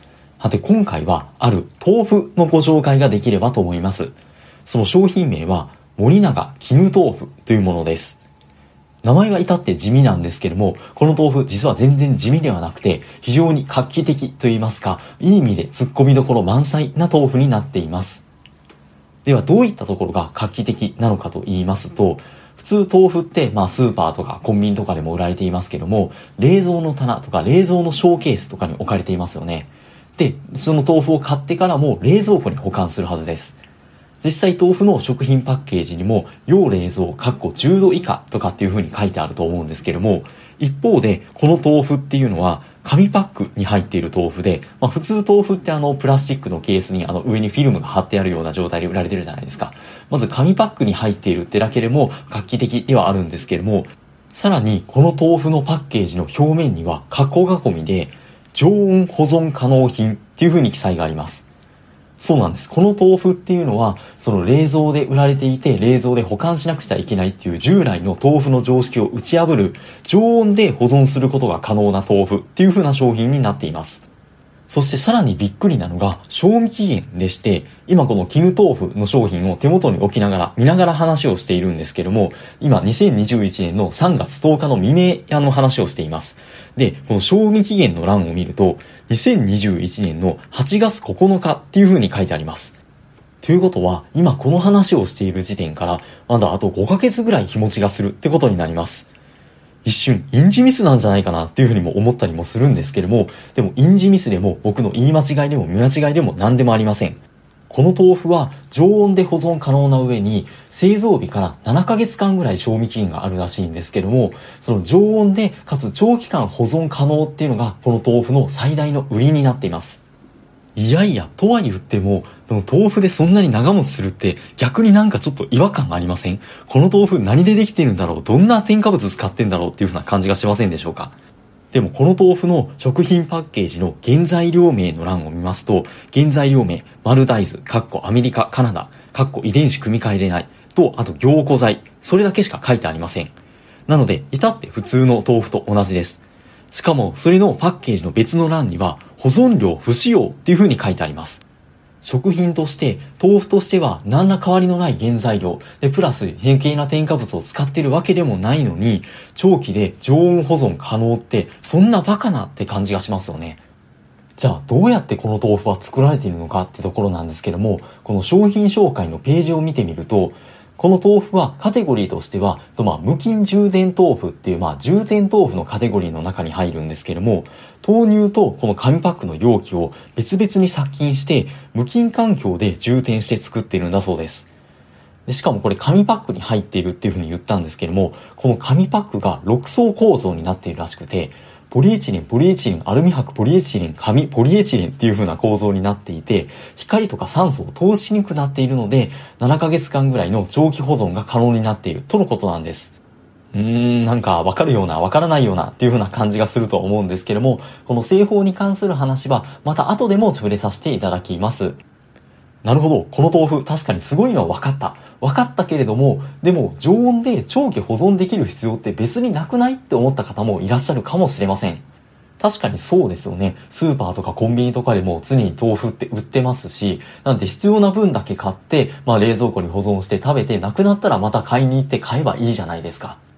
はて今回はある豆腐のご紹介ができればと思います。その商品名は森永絹豆腐というものです。名前は至って地味なんですけども、この豆腐実は全然地味ではなくて、非常に画期的と言いますか、いい意味で突っ込みどころ満載な豆腐になっています。ではどういったところが画期的なのかと言いますと、普通豆腐って、まあスーパーとかコンビニとかでも売られていますけども、冷蔵の棚とか冷蔵のショーケースとかに置かれていますよね。で、その豆腐を買ってからも冷蔵庫に保管するはずです。実際豆腐の食品パッケージにも、要冷蔵、かっこ10度以下とかっていう風に書いてあると思うんですけども、一方で、この豆腐っていうのは、紙パックに入っている豆腐で、まあ普通豆腐ってあの、プラスチックのケースにあの、上にフィルムが貼ってあるような状態で売られてるじゃないですか。まず紙パックに入っているってだけでも画期的ではあるんですけども、さらに、この豆腐のパッケージの表面には、加工囲みで、常温保存可能品っていう風に記載があります。そうなんです。この豆腐っていうのは、その冷蔵で売られていて、冷蔵で保管しなくちゃいけないっていう従来の豆腐の常識を打ち破る、常温で保存することが可能な豆腐っていう風な商品になっています。そしてさらにびっくりなのが、賞味期限でして、今この絹豆腐の商品を手元に置きながら、見ながら話をしているんですけども、今2021年の3月10日の未明あの話をしています。で、この賞味期限の欄を見ると、2021年の8月9日っていう風に書いてあります。ということは、今この話をしている時点から、まだあと5ヶ月ぐらい日持ちがするってことになります。一瞬、インジミスなんじゃないかなっていうふうにも思ったりもするんですけども、でもインジミスでも僕の言い間違いでも見間違いでも何でもありません。この豆腐は常温で保存可能な上に製造日から7ヶ月間ぐらい賞味期限があるらしいんですけども、その常温でかつ長期間保存可能っていうのがこの豆腐の最大の売りになっています。いやいや、とは言っても、でも豆腐でそんなに長持ちするって逆になんかちょっと違和感ありません？この豆腐何でできてるんだろう？どんな添加物使ってんだろう？っていう風な感じがしませんでしょうか？でもこの豆腐の食品パッケージの原材料名の欄を見ますと、原材料名、丸大豆、カッコアメリカ、カナダ、カッコ遺伝子組み換えれない、と、あと凝固剤、それだけしか書いてありません。なので、至って普通の豆腐と同じです。しかも、それのパッケージの別の欄には、保存料不使用っていう風に書いてあります。食品として、豆腐としては何ら変わりのない原材料、で、プラス変形な添加物を使ってるわけでもないのに、長期で常温保存可能って、そんなバカなって感じがしますよね。じゃあ、どうやってこの豆腐は作られているのかってところなんですけども、この商品紹介のページを見てみると、この豆腐はカテゴリーとしては、とまあ、無菌充電豆腐っていう、まあ、充電豆腐のカテゴリーの中に入るんですけども、豆乳とこの紙パックの容器を別々に殺菌して、無菌環境で充填して作っているんだそうです。でしかもこれ紙パックに入っているっていうふうに言ったんですけども、この紙パックが6層構造になっているらしくて、ポリエチレン、ポリエチレン、アルミ箔、ポリエチレン、紙、ポリエチレンっていう風な構造になっていて、光とか酸素を通しにくくなっているので、7ヶ月間ぐらいの長期保存が可能になっているとのことなんです。うーん、なんかわかるような、わからないようなっていう風な感じがすると思うんですけども、この製法に関する話は、また後でも触れさせていただきます。なるほど。この豆腐、確かにすごいのは分かった。分かったけれども、でも常温で長期保存できる必要って別になくないって思った方もいらっしゃるかもしれません。確かにそうですよね。スーパーとかコンビニとかでも常に豆腐って売ってますし、なんで必要な分だけ買って、まあ冷蔵庫に保存して食べてなくなったらまた買いに行って買えばいいじゃないですか。